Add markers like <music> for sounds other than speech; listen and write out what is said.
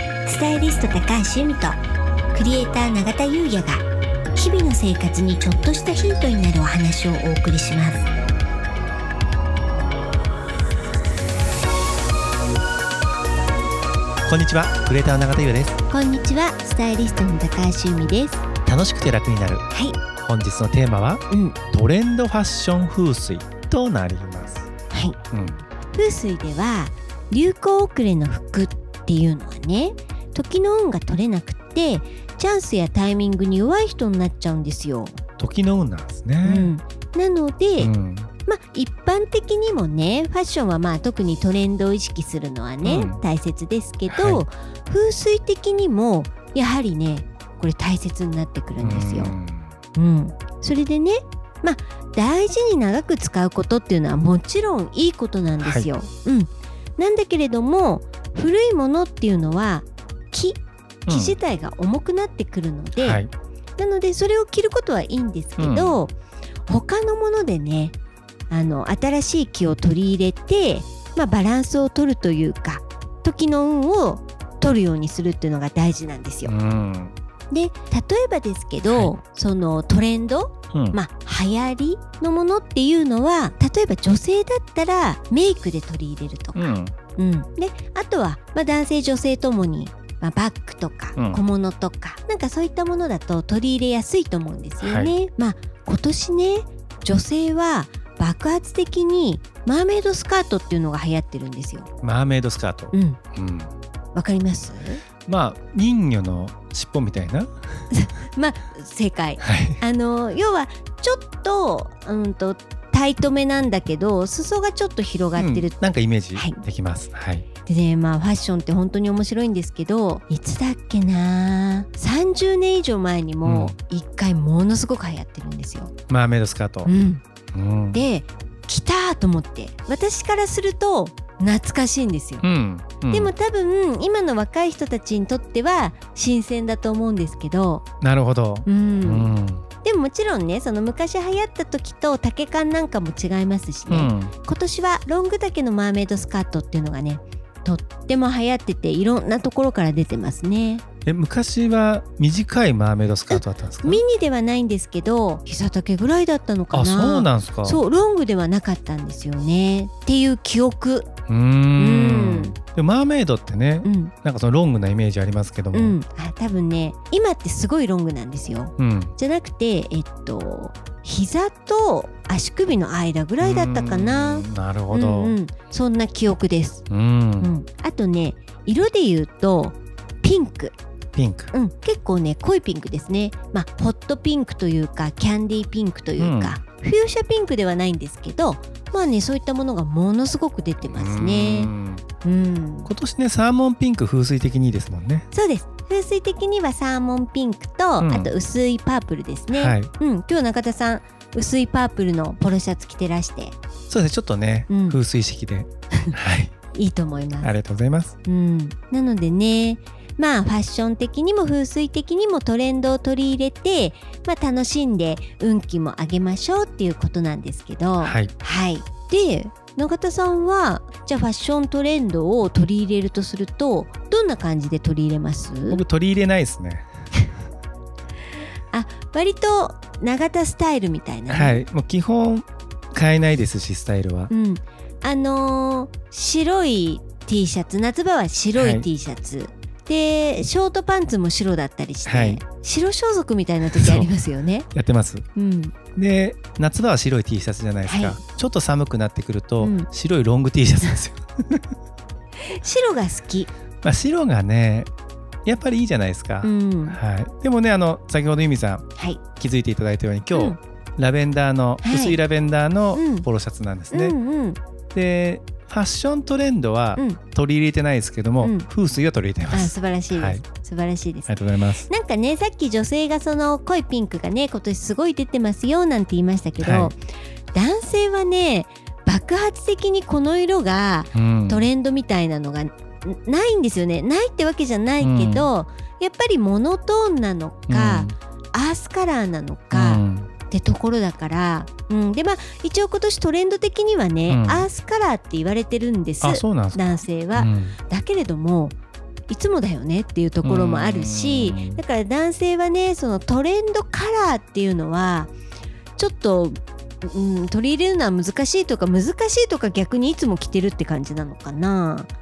スタイリスト高橋由美とクリエイター永田優也が日々の生活にちょっとしたヒントになるお話をお送りしますこんにちはクレーター永田優ですこんにちはスタイリストの高橋由美ですは楽しくて楽になるい本日のテーマはうんはトレンドファッション風水となりますいうん風水では流行遅れの服っていうのはね時の運が取れなくってチャンスやタイミングに弱い人になっちゃうんですよ。時の運なんですうねん、なので、うんまあ一般的にもねファッションはまあ特にトレンドを意識するのはね、うん大切ですけど、はい風水的にもやはりねこれ大切になってくるんですよう。んうん、それでねまあ大事に長く使うことっていうのはもちろんいいことなんですよ。うん、なんだけれども古いものっていうのは木木自体が重くなってくるので、はいなのでそれを着ることはいいんですけど、他のものでねあの新しい木を取り入れて、まあ、バランスを取るというか時の運を取るようにするっていうのが大事なんですよう。んで例えばですけど、はそのトレンドうんまあ、流行りのものっていうのは例えば女性だったらメイクで取り入れるとか、うんうんであとは、まあ、男性女性ともに、まあ、バッグとかうん小物とか、なんかそういったものだと取り入れやすいと思うんですよね。はまあ、今年ね女性は爆発的にマーメイドスカートっていうのが流行ってるんですよ。マーメイドスカートうん、うんわかりますまあ人魚の尻尾みたいなまあ正解 <laughs> はいあの要はちょっとうんとタイトめなんだけど裾がちょっと広がってる、うんなんかイメージはいできますはいでねまあファッションって本当に面白いんですけどいつだっけな30年以上前にも一回ものすごく流行ってるんですよ。マーメイドスカートうんうんで来たーと思って私からすると懐かしいんですよ。うんうんでも多分今の若い人たちにとっては新鮮だと思うんですけど、なるほどうんうんでももちろんねその昔流行った時と丈感なんかも違いますしうね、ん今年はロング丈のマーメイドスカートっていうのがねとっても流行ってていろんなところから出てますねえ昔は短いマーメイドスカートだったんですかミニではないんですけど膝丈ぐらいだったのかなあそうなんですかそうロングではなかったんですよねっていう記憶うーんうんでもマーメイドってね、うんなんかそのロングなイメージありますけども、う、んあ多分ね今ってすごいロングなんですようんじゃなくてえっと膝と足首の間ぐらいだったかなうーんなるほうどうん、うんん、そんな記憶です、ううんん、あとね色で言うとピンクピンクうん、結構ね濃いピンクですね、まあ、ホットピンクというかキャンディーピンクというか、フューシャピンクではないんですけどまあねそういったものがものすごく出てますうーね。んうん、今年ねサーモンピンク風水的にいいですもんねそうです風水的にはサーモンピンクと、うんあと薄いパープルですね。はいうん、今日中田さん薄いパープルのポロシャツ着てらしてそうですねちょっとね、うん風水 <laughs> 式ではいいいと思います。ありがとうございますうん、なのでねまあファッション的にも風水的にもトレンドを取り入れて、まあ、楽しんで運気も上げましょうっていうことなんですけど、はいはいで永田さんはじゃあファッショントレンドを取り入れるとするとどんな感じで取り入れます僕取り入れないですね割と永田スタイルみたいな、はいもう基本変えないですしスタイルはうん、あのー白い T シャツ夏場は白はいい T シャツ、でショートパンツも白だったりして、はい白装束みたいな時ありますよね。やってますうん、で夏場は白い T シャツじゃないですか、はちょっと寒くなってくると、うん白いロング T シャツな <laughs> んですよ白が好き、まあ白がねやっぱりいいじゃないですか、うん、ははい、でもねあの先ほど由美さんい、気づいていただいたように今日、うんラベンダーのはい薄いラベンダーのうんポロシャツなんですうね、んうんでファッショントレンドはうん取り入れてないですけども、うん風水は取り入れてあます、素晴らしいです、はい素晴らしいですありがとうございますなんかねさっき女性がその濃いピンクがね今年すごい出てますよなんて言いましたけど、は男性はね爆発的にこの色がうんトレンドみたいなのがんないんですよねないってわけじゃないけど、やっぱりモノトーンなのか、アースカラーなのうか、んってところだから、うん、でまあ一応今年トレンド的にはね、うんアースカラーって言われてるんですあそうなんですか男性は、うんだけれどもいつもだよねっていうところもあるしうんだから男性はねそのトレンドカラーっていうのはちょっと、うん、取り入れるのは難しいとか難しいとか逆にいつも着てるって感じなのかな。